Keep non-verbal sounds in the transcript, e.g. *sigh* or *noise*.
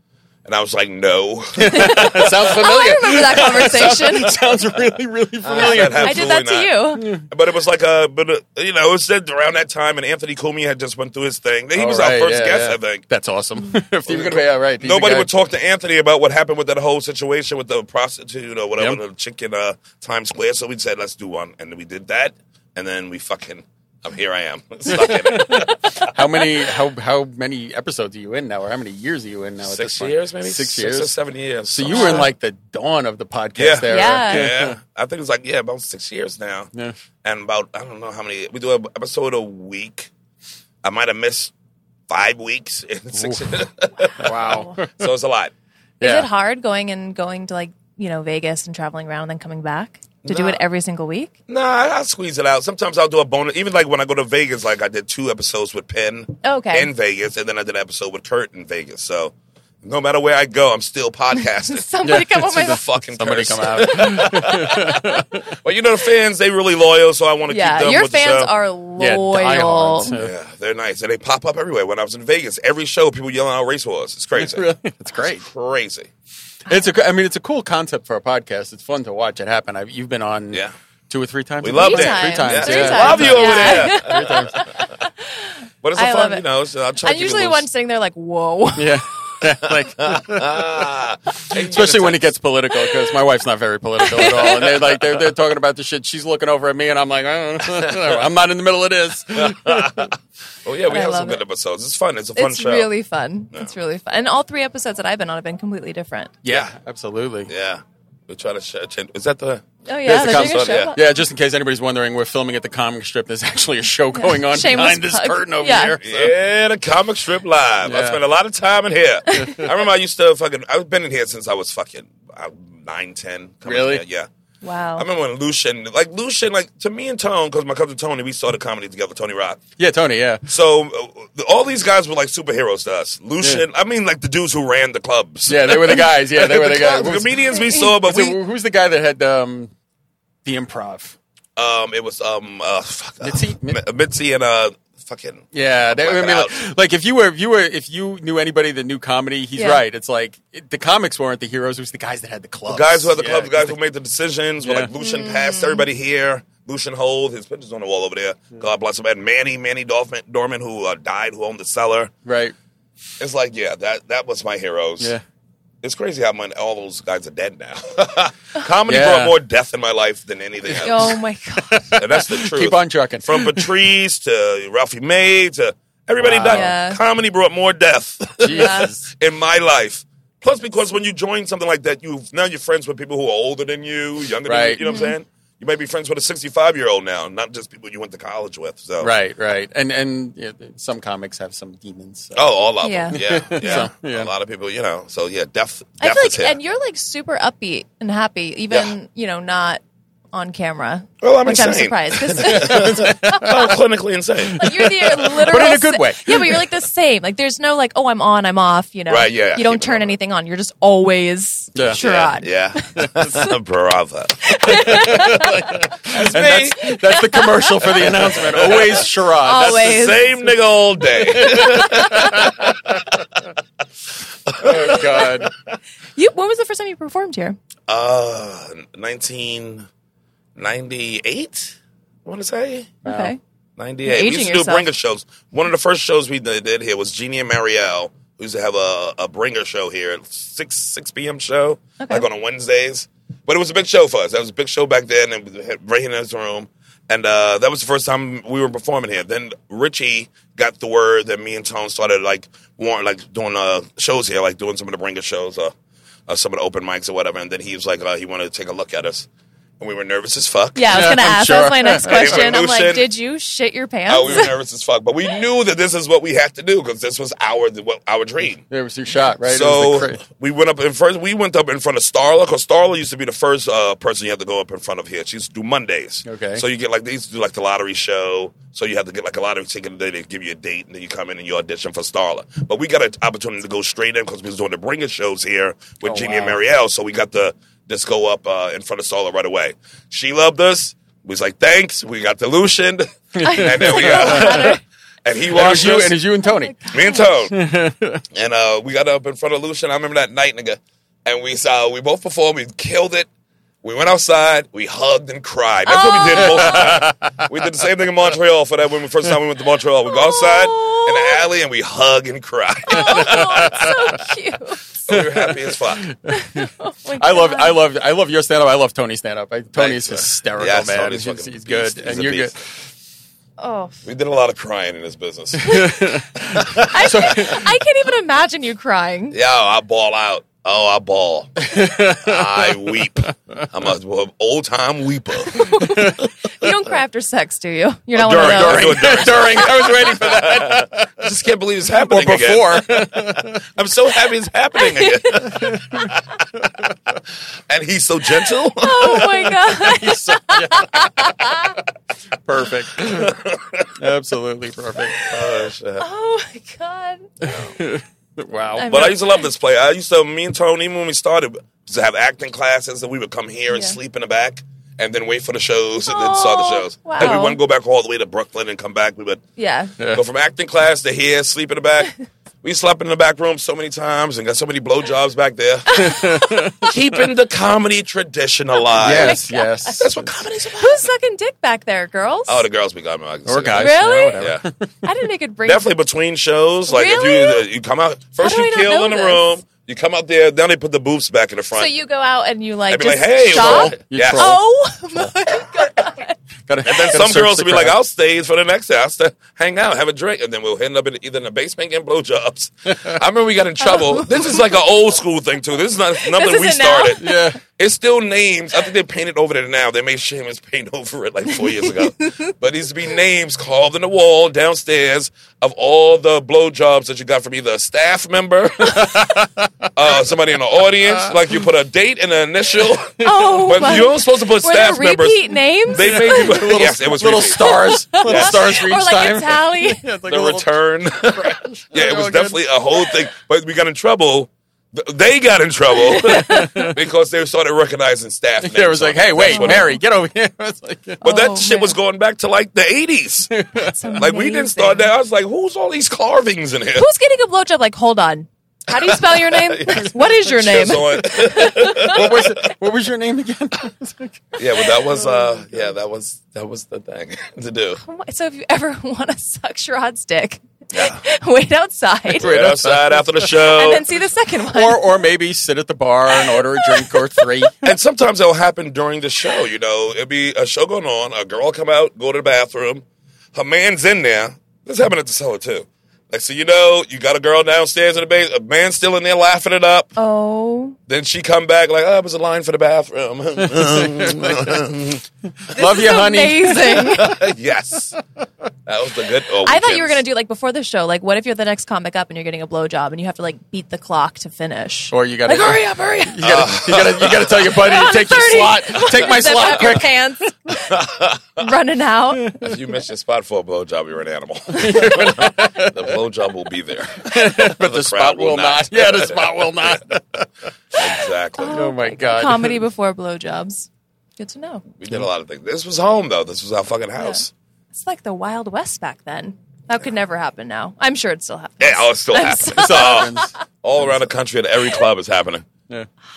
and I was *laughs* like, "No." That *laughs* sounds Oh, I familiar. remember *laughs* that conversation. sounds really really familiar. That I did that to absolutely you. But it was like a, but uh you know, it was said around that time, and Anthony Kumi had just went through his thing. He was our All right, first yeah, guest, yeah. I think. That's awesome. *laughs* if you were gonna be all right, he's the Nobody guy. would talk to Anthony about what happened with that whole situation with the prostitute or whatever, Yep. the chick in uh, Times Square. So we said, let's do one. And we did that. And then we fucking, I'm here I am. *laughs* Stuck in it. How *laughs* many how how many episodes are you in now, or how many years are you in now? at this Six point? years, maybe? Six or years. seven years. So you were in like the dawn of the podcast Yeah. era. *laughs* Yeah. yeah. I think it's like, yeah, about six years now. Yeah. And about, I don't know how many, we do an episode a week. I might have missed five weeks in *laughs* six years. *laughs* Wow. so it's a lot. Is Yeah. it hard going and going to like you know Vegas and traveling around and then coming back to do No. it every single *laughs* week? Nah, I, I squeeze it out. Sometimes I'll do a bonus. Even like when I go to Vegas, like I did two episodes with Penn Oh, Okay. in Vegas, and then I did an episode with Kurt in Vegas. So no matter where I go, I'm still *laughs* podcasting. Somebody come on oh my. the fucking Somebody curse. come out. Well, you know the fans, they really loyal, so I want to keep Yeah, them. your with the fans show. are yeah, loyal. diehards. Yeah, they're nice, and they pop up everywhere. When I was in Vegas, every show people yelling out race wars. *laughs* It's crazy. It's great. Crazy. It's a, I mean, it's a cool concept for a podcast. It's fun to watch it happen. I've, you've been on Yeah. two or three times. We loved Three it. times. times, Three yeah. times. Love you over Yeah. there. *laughs* But it's a I love fun, it. you know. So I'll try to I'm keep it usually loose. one sitting there like, whoa. Yeah. *laughs* like, *laughs* *laughs* Ah. especially when it gets political, because my wife's not very political at all, and they're like they're, they're talking about the shit. She's looking over at me, and I'm like, I don't know. *laughs* I'm not in the middle of this. Oh yeah, I we have some love good it. episodes. It's fun. It's a fun *laughs* It's show. really fun. It's really fun. And all three episodes that I've been on have been completely different. Yeah, absolutely. Yeah, we try to. Sh- ch- is that the? Oh yeah, There's the they're doing a concert, show. yeah. about- Yeah, just in case anybody's wondering, we're filming at the comic strip. There's actually a show going on Shameless behind this plug. curtain over Yeah. here. Yeah, the comic strip live. I Yeah. spent a lot of time *laughs* in here. I remember I used to fucking. I've been in here since I was fucking uh, nine, ten. coming Really? here, yeah. Wow. I remember when Lucian, like Lucian, like to me and Tone, because my cousin Tony, we started comedy together. Tony Rock. Yeah, Tony. Yeah, So uh, the- all these guys were like superheroes to us. Lucian, I mean, like the dudes who ran the clubs. yeah, they were the guys. Yeah, they *laughs* were the, guys. clubs, Who's- comedians we saw, but was it- we who's the guy that had um, the improv? um, it was um, uh, fuck, uh, Mitzi? Mi- Mitzi and uh, fucking Yeah, that, I Black mean, Out. like, like, if you were if you were if you knew anybody that knew comedy, he's Yeah. right. It's like it, the comics weren't the heroes; it was the guys that had the clubs. guys who had the Yeah, clubs, because guys who made the decisions. Were Yeah. like Lucian passed everybody here. Lucian Hold, his pictures on the wall over there. God bless him. And Manny, Manny Dorfman, Dorman, who uh, died, who owned the cellar. they- right? It's like, yeah, that that was my heroes. Yeah, It's crazy how many, all those guys are dead now. *laughs* Comedy Yeah. brought more death in my life than anything else. oh *laughs* my god. And that's *laughs* the truth. keep on trucking. *laughs* From Patrice to Ralphie May to everybody Wow. died. Yeah. Comedy brought more death *laughs* *laughs* Jesus. in my life. Plus, because when you join something like that, you now you're friends with people who are older than you, younger than Right. you. You know Mm-hmm. what I'm saying? You may be friends with a 65 year old now, not just people you went to college with. So Right, right, and and yeah, some comics have some demons. so. Oh, all of them. Yeah. Yeah, yeah. *laughs* So, yeah. A lot of people, you know. So yeah, death. death I feel is like, here. and you're like super upbeat and happy, even you know not on camera. Well, I'm which I'm insane. surprised *laughs* because *laughs* Oh, clinically insane. *laughs* you're *laughs* the literal, But in a good sa- way. Yeah, but you're like the same. Like there's no like, oh, I'm on, I'm off. You know, Right, yeah, You don't keep it turn on. anything on. You're just always Yeah. Sherrod. *laughs* Yeah. yeah. *laughs* Bravo. and that's, that's the commercial for the *laughs* announcement. Always charade. That's- Always. The same nigga all day. oh God. You. When was the first time you performed here? Uh, 1998, I want to say. Okay. 98. We Aging used to do yourself. bringer shows. One of the first shows we did did here was Jeannie and Marielle, who used to have a, a bringer show here, 6 6 p.m. show, Okay. like on a Wednesdays. But it was a big show for us. That was a big show back then, and we had Ray in his room. And uh, that was the first time we were performing here. Then Richie got the word that me and Tone started like warn, like doing uh, shows here, like doing some of the bringer shows, uh, uh, some of the open mics or whatever. And then he was like, uh, he wanted to take a look at us, and we were nervous as fuck. Yeah, I was Yeah, *laughs* gonna I'm ask. That was my sure. next question. I'm like, Evolution. did you shit your pants? Oh, we were nervous as fuck, but we knew that this is what we had to do because this was our what, our dream. There was your shot, right? It So was the cra- we went up in first. We went up in front of Starla because Starla used to be the first uh, person you had to go up in front of here. She used to do Mondays. Okay. So you get like they used to do like the lottery show. So you had to get like a lottery ticket. and They they give you a date and then you come in and you audition for Starla. But we got an opportunity to go straight in because we was doing the bringer shows here with Oh, Jeannie and wow. Marielle. So we got the just go up uh, in front of Starla right away. She loved us. We was like thanks. We got delusioned, *laughs* and *laughs* then *laughs* we got. And he and it was watched you, us. and it was you and Tony. Oh, Me *laughs* and Toad. and uh, we got up in front of Lucian. I remember that night, nigga. And we saw we both performed. We killed it. We went outside. We hugged and cried. That's what we did most of the time. We did the same thing in Montreal for that when we first time we went to Montreal. We go outside in the alley and we hug and cry. Oh, *laughs* it's so cute. we were happy as fuck. *laughs* Oh my I love, God. I love, I love your stand up. I love Tony's stand up. Tony's Thanks, man. hysterical, Yes, man. Tony's he's, fucking he's beast. good, He's and a you're beast. good. *laughs* Oh, We did a lot of crying in this business. I, I can't even imagine you crying. Yeah, I ball out. Oh, I ball. I weep. I'm a old time weeper. You don't cry after sex, do you? You're not During, one of those. *laughs* during, during, During, I was waiting for that. I just can't believe it's Or happening again. *laughs* before. I'm so happy it's happening again. *laughs* and he's so gentle. *laughs* Oh my god! He's so- yeah. perfect. Absolutely perfect. Oh, shit. Oh my god! Wow. I'm- But I used to love this play. I used to, me and Tony, even when we started, used to have acting classes, and we would come here and Yeah. sleep in the back and then wait for the shows and then saw the Oh, shows. Like, we wow. wouldn't go back all the way to Brooklyn and come back. We would *laughs* Yeah. Yeah. go from acting class to here, sleep in the back. We slept in the back room so many times and got so many blowjobs back there. *laughs* Keeping the comedy tradition alive. yes, yes. That's what comedy's about. Who's sucking dick back there, girls? Oh, the girls be got me. I can see or that. guys. Really? Yeah, whatever. Yeah. I didn't think it'd bring. Definitely between shows. Like if Really? you you come out first, How do you I not kill know in the this? room. You come out there. Now they put the boobs back in the front. So you go out and you like I'd be like, just hey, shop. well, You yes. troll. Oh *laughs* my god! Gotta, And then some girls will be like, "I'll stay for the next day. I'll stay, hang out, have a drink, and then we'll end up in, either in the basement *laughs* getting blowjobs." I remember we got in trouble. This is like an old school thing too. This is not nothing This we isn't now. started. Yeah. It's still names. I think they painted over there now. They made Seamus paint *laughs* over it like four years ago. *laughs* but it's be names carved in the wall downstairs of all the blowjobs that you got from either a staff member, *laughs* uh, somebody in the audience. Like you put a date and *laughs* an initial. Oh, but my- you're not supposed to put Were staff there repeat members. names? They made people. *laughs* little, yes, it was little repeat. stars, little stars for *laughs* each or like time. *laughs* Italian. Yeah, it's like the a little- *laughs* return. *laughs* yeah, it They're all was good. definitely a whole thing. But we got in trouble. Th- They got *laughs* in trouble *laughs* because they started recognizing staff. There was like, names on it. hey, wait, That's what it Mary, get over here. It's like, But that Oh, shit was man. going back to like the *laughs* eighties. That's Like we didn't amazing. start that. I was like, who's all these carvings in here? Who's getting a blowjob? Like, hold on. How do you spell *laughs* your name? what is your name? *laughs* Shit's on. what was it? What was your name again? It's like- yeah, but that was Oh, uh yeah, that was that was the thing to do. So if you *laughs* ever want to suck Sherrod's dick, *laughs* wait outside Right outside *laughs* after the and show. then see the second one. or or maybe sit at the bar and order a drink or three. And sometimes it'll happen during the show, you know. It'll be a show going on, a girl come out, go to the bathroom, her man's in there. This happened at the cellar too. Like so you know, you got a girl downstairs in the base, a man's still in there laughing it up. oh, Then she come back like, oh, it was a line for *laughs* the bathroom. *laughs* Love you, honey. amazing! *laughs* yes. That was the good. Oh, I thought you were gonna weekends. do like before the show. Like, what if you're the next comic up and you're getting a blowjob and you have to like beat the clock to finish? Or Oh, you gotta, like, hurry up, hurry up! you gotta, you gotta, you gotta tell your buddy to take your 30. slot, take my Zip slot up your quick. pants, *laughs* running out. If you missed your spot for a blowjob, you're an animal. the blowjob will be there. But the crowd spot will will not. not. Yeah, the spot will not. Exactly. Oh my god. Comedy before blowjobs. Good to know. We did a lot of things. This was home, though. This was our fucking house. It's like the Wild West back then. That could never happen now. I'm sure it still happens. Yeah, oh, it's still I'm happening. sorry. It's all, all around the country at every club is happening. Yeah.